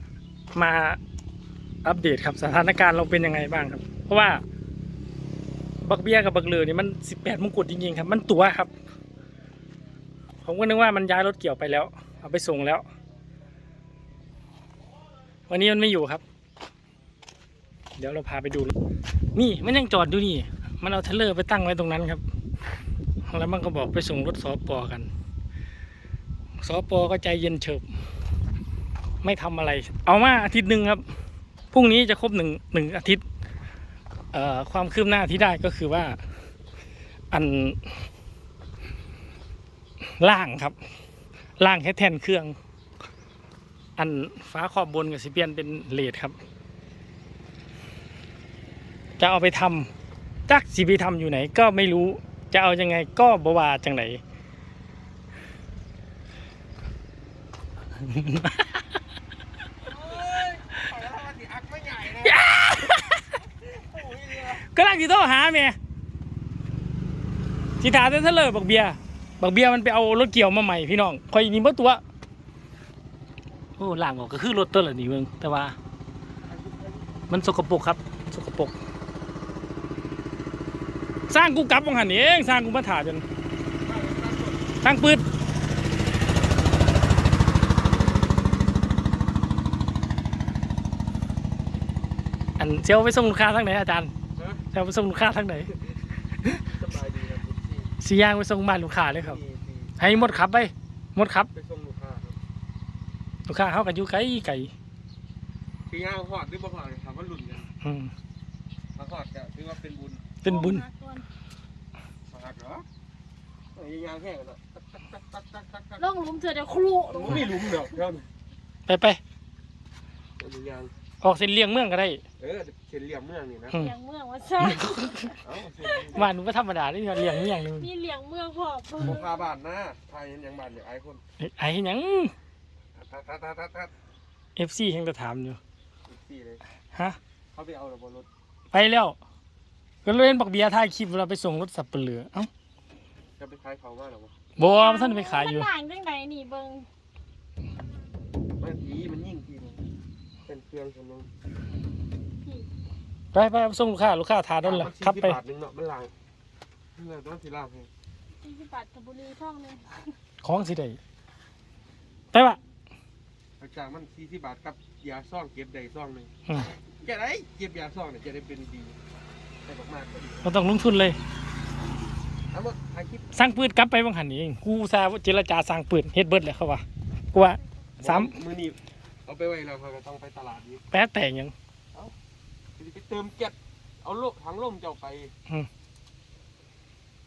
มาอัปเดตครับสถานการณ์เราเป็นยังไงบ้างครับ เพราะว่า บักเบี้ยกับบักเลือนี่มันสิบแปดมงกุฎจริงๆครับ มันตัวครับ ผมก็นึกว่ามันย้ายรถเกี่ยวไปแล้ว เอาไปส่งแล้ว วันนี้มันไม่อยู่ครับ เดี๋ยวเราพาไปดู นี่มันยังจอดอยู่นี่ มันเอาเทเลอร์ไปตั้งไว้ตรงนั้นครับ แล้วมันก็บอกไปส่งรถสอปอกัน สอปอก็ใจเย็นเฉิบ ไม่ทำอะไร เอามาอาทิตย์หนึ่งครับพรุ่งนี้จะครบหนึ่งหนึ่งอาทิตย์เอ่อความคืบหน้าที่ได้ก็คือว่า อันล่างครับ ล่างแค่แทนเครื่อง อันฟ้าขอบบนกับสิเปียนเป็นเลดครับ จะเอาไปทำจักสิไปทำอยู่ไหนก็ไม่รู้ จะเอายังไงก็บวาจังไหน ก็ลังที่โทรหาเมียสิถาเส้นเลยบักเบียบักเบียมันไปเอารถเกี่ยวมาใหม่พี่น้องคอยนี่บ่ตัว โอ้ล่างออกก็คือรถตัวละนี่เมืองแต่ว่า มันสกปรกครับ สกปรกสร้างกูกลับวังหันเองสร้างกูมาถ่าจนสร้างปืด อันเซลไปส่งลูกค้าทางไหนอาจารย์ฮะเซลไปส่งลูกค้าทางไหนสบายดีครับคุณพี่สีย่างไปส่งบ้านลูกค้าเลยครับที่ที่ให้หมดขับไปหมดขับไปส่งลูกค้าครับลูกค้าเขากันอยู่ไกลไกลคือย่างหอดหรือบ่หอดถามว่าหลุนกันอืมถ้าหอดก็ถือว่าเป็นบุญเป็นบุญมาหักเหรอไอ้ย่างแห้งแล้วตักตักตักตักตักตักลงหลุมเจอเดี๋ยวครูมันไม่หลุมดอกเท่านี้ไปไปไอ้ย่างออกเส้นเลี่ยงเมืองก็ได้ เออเขียนเหลี่ยมเมืองนี่นะอืมเลี้ยงเมืองว่าใช่เอ้าเขียนบ้านมันก็ธรรมดาที่เลี่ยงเมืองนึงมีเลี้ยงเมืองพอบ่พาบ้านนะพายังยังบ้านอยู่ไอ้คนไอ้หยังตัดตัดตัดตัดตัดเอฟซียังจะถามอยู่ อีกสี่เลยฮะ เขาไปเอาหรือบนรถไปแล้ว ก็เล่นบักเบียร์ถ่ายคลิปเราไปส่งรถสับเปลือเอ้าจะไปขายเขามากหรอวะบัวท่านไปขายอยู่มันหลางจังไหนนี่เบิ่งมันผีมันยิ่งทีนึงเป็นเครื่องสำรองพี่ ไปไปเอาไปส่งลูกค้าลูกค้าทาดนละมันขับไป40บาทหนึงเนาะมันลางเงินต้องสิล่างให้ที่สิบบาทกับบุรีท่องหนึงของสิได้ไปวะหลังจากมันสี่สิบบาทกับยาซ่องเก็บได้ซ่องหนึ่งอืมจะได้เก็บยาซ่องเนี่ยจะได้เป็นดีได้มากๆก็ดีเราต้องลงทุนเลยทั้งหมดถ่ายคลิปสร้างปืนกลับไปบางหันเองกูอุตสาห์เจรจาสร้างปืนเฮ็ดเบิดเลยเขาว่ากูว่าสามมือนีบเอาไปไว้แล้วเขาก็ต้องไปตลาดนี้แป๊ะแต่งยังไป เติมเก็บเอาโลถังลมเจ้าไปอืม